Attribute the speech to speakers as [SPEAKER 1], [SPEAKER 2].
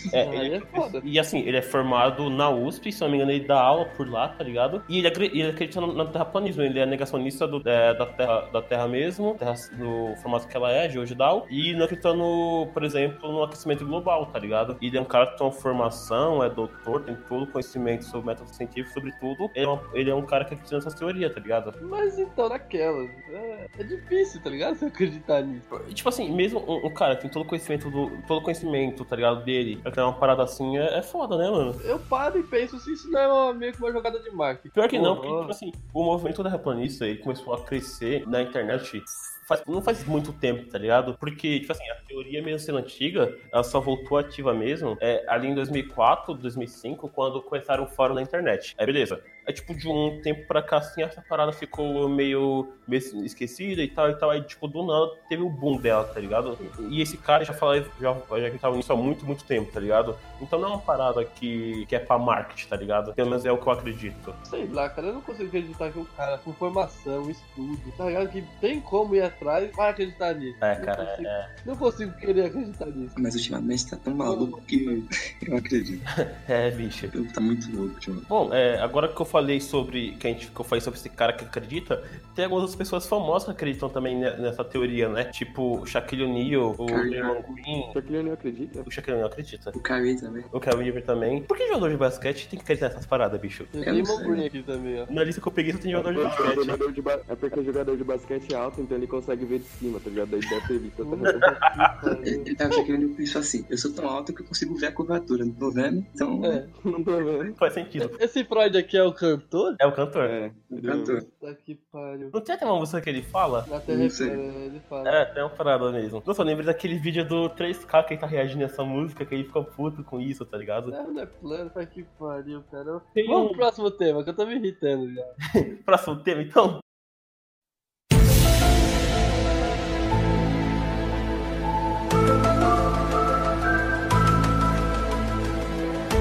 [SPEAKER 1] É,
[SPEAKER 2] Ah,
[SPEAKER 1] ele
[SPEAKER 2] aí
[SPEAKER 1] é
[SPEAKER 2] é foda.
[SPEAKER 1] E assim, ele é formado na USP, se não me engano, ele dá aula por lá, tá ligado? E ele, acre- ele acredita no, no terraplanismo, ele é negacionista do- é, da, terra, da Terra mesmo, terra, do formato que ela é, geodial, e não acredita no, por exemplo, no aquecimento global, tá ligado? E ele é um cara que tem uma formação, é doutor, tem todo conhecimento sobre método científico, sobre tudo. Ele é, uma- ele é um cara que acredita nessa teoria, tá ligado?
[SPEAKER 2] Mas então, naquelas. É, é difícil, tá ligado? Você acreditar nisso.
[SPEAKER 1] Tipo assim, mesmo um, um cara que tem todo conhecimento do, todo conhecimento, tá ligado, dele, pra criar uma parada assim, é- é foda, né, mano?
[SPEAKER 2] Tipo, Eu paro e penso se isso não é uma, meio que uma jogada de marketing.
[SPEAKER 1] Pior que não, porque,
[SPEAKER 2] Porra.
[SPEAKER 1] tipo assim, o movimento terraplanista ele começou a crescer na internet faz- não faz muito tempo, tá ligado? Porque, tipo assim, a teoria mesmo sendo antiga, ela só voltou ativa mesmo é, ali em 2004, 2005, quando começaram o fórum na internet. Aí, beleza. Aí, tipo, de um tempo pra cá, assim, essa parada ficou meio, meio esquecida e tal e tal. Aí, tipo, do nada teve o boom dela, tá ligado? E esse cara já falava, já, já gritava nisso há muito, muito tempo, tá ligado? Então não é uma parada que, que é pra marketing, tá ligado? Pelo menos é o que eu acredito.
[SPEAKER 2] Sei lá, cara, eu não consigo acreditar que um cara com formação, estudo, tá ligado? Que tem como ir atrás, vai acreditar nisso.
[SPEAKER 1] É,
[SPEAKER 2] Não
[SPEAKER 1] cara,
[SPEAKER 2] consigo- Não consigo querer acreditar nisso.
[SPEAKER 3] mas ultimamente tá tão maluco que eu acredito.
[SPEAKER 1] É, bicho.
[SPEAKER 3] Eu- Tá muito louco, tipo.
[SPEAKER 1] Bom, é, agora que eu falei sobre. Que, a gente, que eu falei sobre esse cara que acredita, tem algumas outras pessoas famosas que acreditam também ne- nessa teoria, né? Tipo o Shaquille O'Neal, o
[SPEAKER 3] Cara,
[SPEAKER 1] Draymond Green.
[SPEAKER 4] Só que ele não acredita.
[SPEAKER 1] O Shaquille O'Neal acredita.
[SPEAKER 3] O Kyrie também.
[SPEAKER 1] O Kevin Weaver também. Por que jogador de basquete tem que acreditar nessas paradas, bicho?
[SPEAKER 2] Tem
[SPEAKER 3] Eu não
[SPEAKER 2] Damon
[SPEAKER 3] sei.
[SPEAKER 2] Green aqui também, ó.
[SPEAKER 1] Na lista que eu peguei só tem jogador de
[SPEAKER 4] É Porque o
[SPEAKER 1] basquete.
[SPEAKER 4] jogador de ba- É porque o jogador de basquete é alto, então ele consegue ver de cima, tá ligado? Daí deve ter visto.
[SPEAKER 3] Ele ele tava chegando e pensou assim: eu sou tão alto que eu consigo ver a curvatura, não tô vendo, então.
[SPEAKER 2] É.
[SPEAKER 4] Não tô vendo.
[SPEAKER 1] Faz sentido.
[SPEAKER 2] Esse Freud aqui é o cantor?
[SPEAKER 1] É o cantor.
[SPEAKER 4] É,
[SPEAKER 3] cantor.
[SPEAKER 2] Tá que pariu.
[SPEAKER 1] Não tem até uma música que ele fala?
[SPEAKER 2] Na
[SPEAKER 3] Não
[SPEAKER 2] terra
[SPEAKER 3] sei.
[SPEAKER 2] plana, né, ele fala.
[SPEAKER 1] É, tem uma parada mesmo. Nossa, eu lembro daquele vídeo do 3K que ele tá reagindo a essa música, que ele fica puto com isso, tá ligado?
[SPEAKER 2] Não, não é plano, tá que pariu, cara.
[SPEAKER 1] Tem
[SPEAKER 2] Vamos
[SPEAKER 1] um-
[SPEAKER 2] pro próximo tema, que eu tô me irritando já.
[SPEAKER 1] Próximo tema, então?